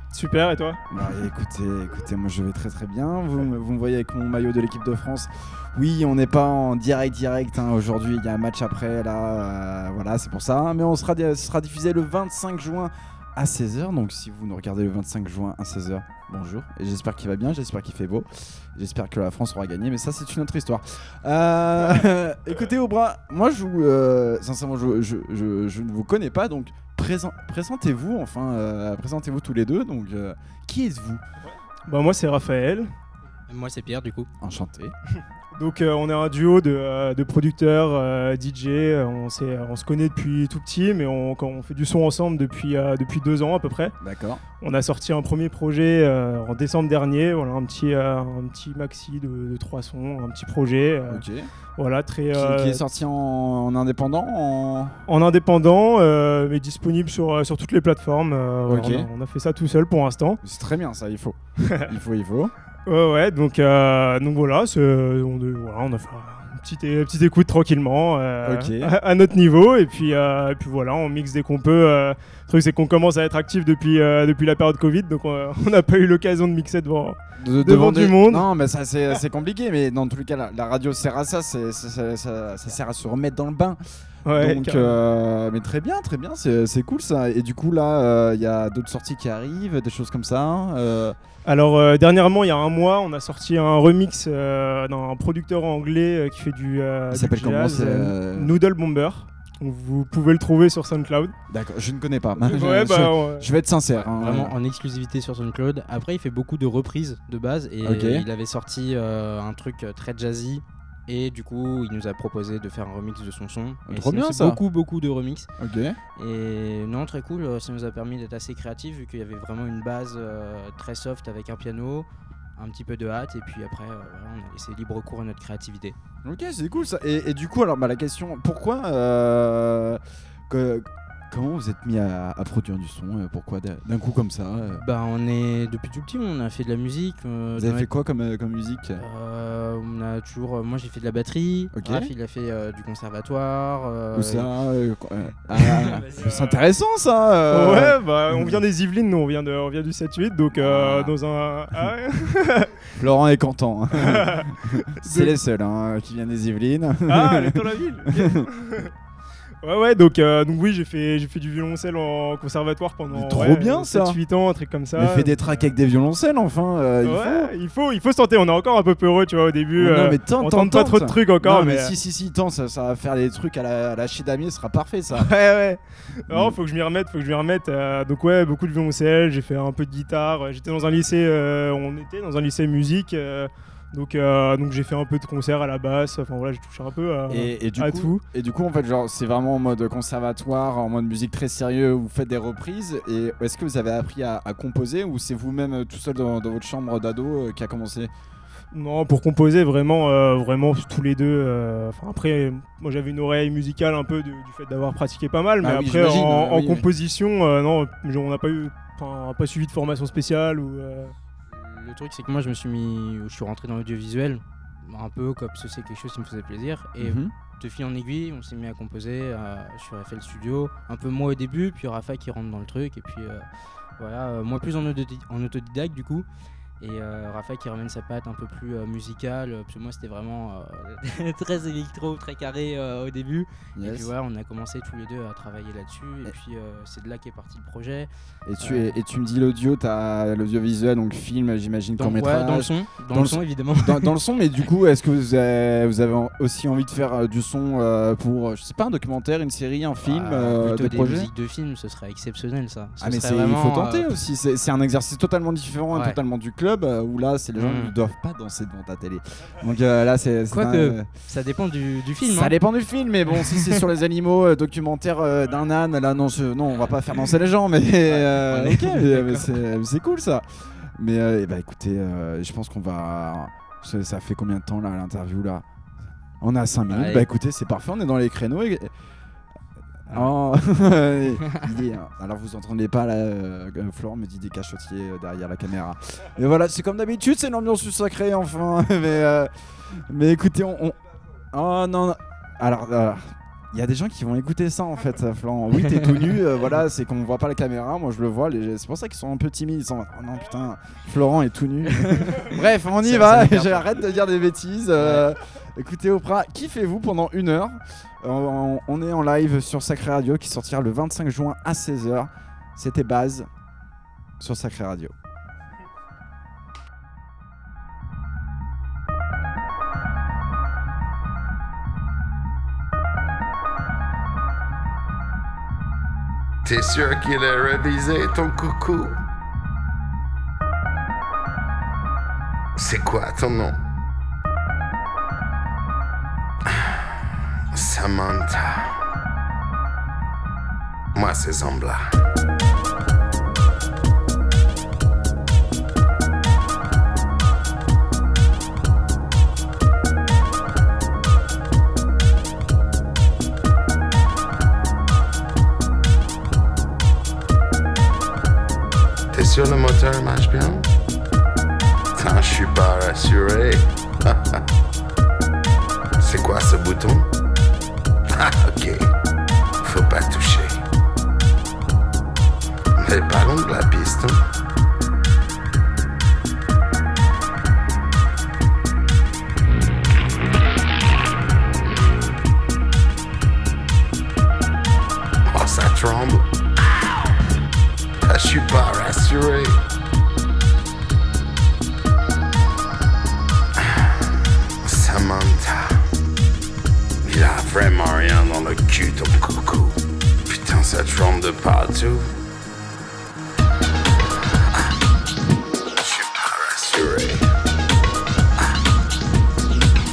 Super, et toi? Bah, Écoutez, écoutez, moi je vais très très bien. Vous, me- vous me voyez avec mon maillot de l'équipe de France. Oui, on n'est pas en direct direct. hein. Aujourd'hui, il y a un match après, là. euh, voilà, c'est pour ça. Mais on sera diffusé le 25 juin à 16h. Donc si vous nous regardez le 25 juin à 16h, bonjour. Et j'espère qu'il va bien, j'espère qu'il fait beau. J'espère que la France aura gagné, mais ça c'est une autre histoire. Euh, écoutez Aubra, moi je vous, euh, sincèrement je, je- je- je ne vous connais pas, donc présent- présentez-vous enfin, euh, présentez-vous tous les deux. Donc euh, qui êtes-vous? Bah moi c'est Raphaël. Moi c'est Pierre du coup. Enchanté. Donc euh, on est un duo de, euh, de producteurs, euh, DJ. On, se connaît depuis tout petit, mais on, fait du son ensemble depuis, depuis deux ans à peu près. D'accord. On a sorti un premier projet en décembre dernier. Voilà un petit, un petit maxi de, de trois sons, un petit projet. Ok. Voilà très Qui, qui est sorti en, en indépendant en... en indépendant, mais disponible sur, sur toutes les plateformes. voilà, Ok. on, a, on a fait ça tout seul pour l'instant. C'est très bien ça, il faut. il faut, il faut. Ouais, ouais, donc, euh, donc voilà, on, voilà, on a fait une petite, é- petite écoute tranquillement euh, à, à notre niveau. Et puis, euh, et puis voilà, on mixe dès qu'on peut. le truc, c'est qu'on commence à être actif depuis, depuis la période Covid, donc on n'a pas eu l'occasion de mixer devant. De- Devant du monde. Non, mais ça c'est compliqué, mais dans tous les cas, la, la radio sert à ça, ça, ça- ça sert à se remettre dans le bain. Ouais, Donc, euh, mais très bien, très bien, c'est c'est cool ça. Et du coup, là, il y a d'autres sorties qui arrivent, des choses comme ça. euh, Alors, euh, dernièrement, il y a un mois, on a sorti un remix euh, d'un producteur anglais euh, qui fait du. euh, Il du s'appelle comment, jazz, c'est, euh, euh, Noodle Bomber. Donc, Vous pouvez le trouver sur SoundCloud. D'accord, je ne connais pas. ouais, je, bah, on- je vais être sincère. hein. Vraiment en exclusivité sur SoundCloud. Après il fait beaucoup de reprises de base et Ok. il avait sorti euh, un truc très jazzy. Et du coup, il nous a proposé de faire un remix de son son. Et Trop bien, c'est ça. Beaucoup, beaucoup de remix. Ok. Et non, très cool. euh, Ça nous a permis d'être assez créatifs vu qu'il y avait vraiment une base euh, très soft avec un piano, un petit peu de hâte. Et puis après, euh, on a laissé libre cours à notre créativité. Ok, c'est cool ça. Et, et du coup, alors, bah, la question, pourquoi. euh, que- comment vous êtes mis à, à produire du son euh, Pourquoi d'un coup comme ça euh Bah, on est depuis tout petit, on a fait de la musique. euh, Vous avez fait quoi comme, euh, comme musique? Euh, on a toujours. euh, moi, j'ai fait de la batterie. Ok. Raph, il a fait euh, du conservatoire. euh, Où ça ah. C'est intéressant ça euh. Ouais, bah, on vient des Yvelines, nous, on vient, de, on vient du 7-8, donc euh, Ah. dans un. Ah Florent est content. c'est De- les seuls hein, qui viennent des Yvelines. Ah, elle est dans la ville. Ouais, ouais, donc, euh, donc oui, j'ai fait, j'ai fait du violoncelle en conservatoire pendant Mais trop ouais, bien, ça. 7-8 ans, un truc comme ça. Mais fais des tracks avec des violoncelles enfin. euh, il faut. ouais, il faut, il faut se tenter. On est encore un peu peureux, tu vois, au début. Non, euh, mais tente, on tente, tente pas trop de trucs encore, Non, mais, mais. si, si, si, tente, ça, ça va faire des trucs à la, à la ce sera parfait ça. Ouais, ouais. Non, Mm. faut que je m'y remette, faut que je m'y remette. euh, donc ouais, beaucoup de violoncelle, j'ai fait un peu de guitare. J'étais dans un lycée, on était dans un lycée musique, donc euh, donc j'ai fait un peu de concert à la basse. Enfin voilà, j'ai touché un peu à, Et, et du à coup, tout. et du coup, en fait, genre, c'est vraiment en mode conservatoire, en mode musique très sérieux, vous faites des reprises. Et est-ce que vous avez appris à, à composer ou c'est vous-même euh, tout seul dans, dans votre chambre d'ado euh, qui a commencé? Non, pour composer vraiment, euh, vraiment tous les deux. euh, après, moi j'avais une oreille musicale un peu de- du fait d'avoir pratiqué pas mal, mais Ah oui, après en, en oui, oui. composition, euh, non, on n'a pas eu, pas suivi de formation spéciale ou. Le truc, c'est que moi, je me suis mis. Je suis rentré dans l'audiovisuel. Un peu comme si c'est quelque chose qui me faisait plaisir. Et Mhm. de fil en aiguille, on s'est mis à composer euh, sur FL Studio. Un peu moi au début, puis Rafa qui rentre dans le truc. Et puis euh, voilà, euh, moi plus en autodidacte du coup. Et euh, Rafa qui ramène sa patte un peu plus euh, musicale. euh, Parce que moi, c'était vraiment euh, très électro, très carré euh, au début. Et puis voilà, on a commencé tous les deux à travailler là-dessus. Et Et- puis c'est de là qu'est parti le projet. Et tu, es, et tu me dis l'audio, t'as l'audiovisuel, donc film, j'imagine, Dans, court ouais, métrage. dans le son, dans, Dans le son évidemment. dans, dans le son, mais du coup, est-ce que vous avez, vous avez en- aussi envie de faire du son pour, je sais pas, un documentaire, une série, un film, Ah, plutôt des des projets? musiques de film, ce serait exceptionnel ça. Ce Ah mais il faut tenter aussi, c'est, un exercice totalement différent, et Ouais. totalement du club, euh, où là, c'est les gens Mm. qui ne doivent pas danser devant ta télé. Donc euh, là, c'est... c'est Quoique, un- ça dépend du, du film. Ça hein. dépend du film, mais bon, si c'est sur les animaux, euh, documentaire euh, d'un âne, là, non, ce- non, on va pas faire danser les gens, mais euh, on est ok, mais, d'accord. mais c'est, cool ça. Mais euh, ben, écoutez, euh, je pense qu'on va... Ça, ça fait combien de temps là l'interview là? On a 5 minutes, bah écoutez, c'est parfait, on est dans les créneaux. et- Oh, il est- alors vous entendez pas là, euh, euh, Florent me dit des cachotiers euh, derrière la caméra. Et voilà, c'est comme d'habitude, c'est l'ambiance du sacré enfin. mais, euh, mais écoutez, on, on- Oh non, non. alors il y a des gens qui vont écouter ça en fait, Florent. Oui, t'es tout nu, voilà, c'est qu'on voit pas la caméra. Moi, je le vois. les- C'est pour ça qu'ils sont un peu timides. Ils sont oh non putain, Florent est tout nu. Bref, on y va. J'arrête de dire des bêtises. Écoutez Oprah, kiffez-vous pendant une heure. Euh, On, est en live sur Sacré Radio qui sortira le 25 juin à 16h. C'était base sur Sacré Radio. T'es sûr qu'il a révisé ton coucou? C'est quoi ton nom? Samantha. Moi, c'est Zambla.